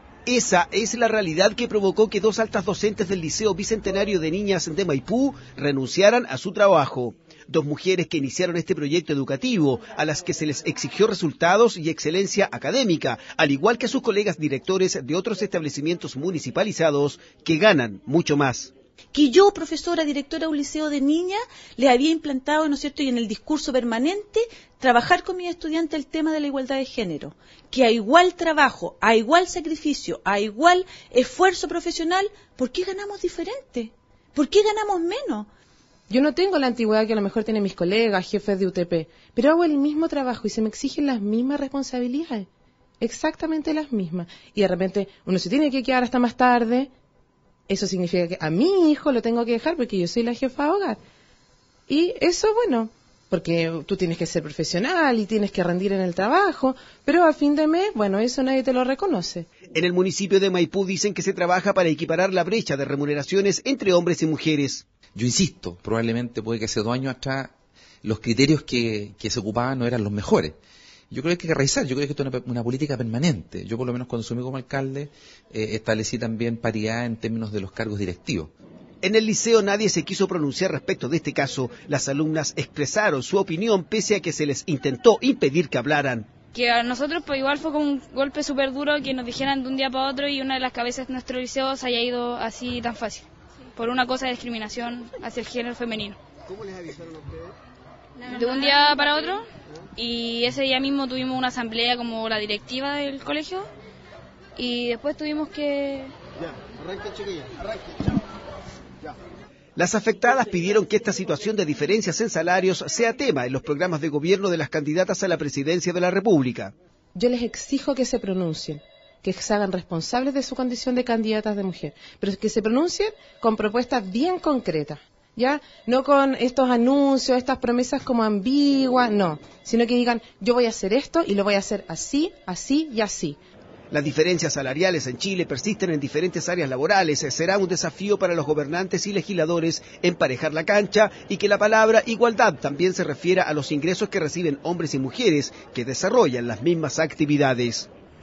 Esa es la realidad que provocó que dos altas docentes del Liceo Bicentenario de Niñas de Maipú renunciaran a su trabajo. Dos mujeres que iniciaron este proyecto educativo, a las que se les exigió resultados y excelencia académica, al igual que a sus colegas directores de otros establecimientos municipalizados que ganan mucho más que yo, profesora, directora de un liceo de niñas, le había implantado, ¿no es cierto?, y en el discurso permanente, trabajar con mis estudiantes el tema de la igualdad de género. Que a igual trabajo, a igual sacrificio, a igual esfuerzo profesional, ¿por qué ganamos diferente? ¿Por qué ganamos menos? Yo no tengo la antigüedad que a lo mejor tienen mis colegas, jefes de UTP, pero hago el mismo trabajo y se me exigen las mismas responsabilidades. Exactamente las mismas. Y de repente uno se tiene que quedar hasta más tarde, eso significa que a mi hijo lo tengo que dejar porque yo soy la jefa de hogar. Y eso, bueno, porque tú tienes que ser profesional y tienes que rendir en el trabajo, pero a fin de mes, bueno, eso nadie te lo reconoce. En el municipio de Maipú dicen que se trabaja para equiparar la brecha de remuneraciones entre hombres y mujeres. Yo insisto, probablemente puede que hace dos años atrás los criterios que, que se ocupaban no eran los mejores yo creo que hay que revisar, yo creo que esto es una, política permanente. Yo por lo menos cuando asumí como alcalde eh, establecí también paridad en términos de los cargos directivos. En el liceo nadie se quiso pronunciar respecto de este caso. Las alumnas expresaron su opinión pese a que se les intentó impedir que hablaran. Que a nosotros pues igual fue como un golpe súper duro que nos dijeran de un día para otro y una de las cabezas de nuestro liceo se haya ido así tan fácil. Por una cosa de discriminación hacia el género femenino. ¿Cómo les avisaron a ustedes? De un día para otro y ese día mismo tuvimos una asamblea como la directiva del colegio y después tuvimos que... Ya, arranque chiquilla, arranque, Ya. Las afectadas pidieron que esta situación de diferencias en salarios sea tema en los programas de gobierno de las candidatas a la presidencia de la República. Yo les exijo que se pronuncien, que se hagan responsables de su condición de candidatas de mujer, pero que se pronuncien con propuestas bien concretas. ¿Ya? No con estos anuncios, estas promesas como ambiguas, no, sino que digan, yo voy a hacer esto y lo voy a hacer así, así y así. Las diferencias salariales en Chile persisten en diferentes áreas laborales. Será un desafío para los gobernantes y legisladores emparejar la cancha y que la palabra igualdad también se refiera a los ingresos que reciben hombres y mujeres que desarrollan las mismas actividades.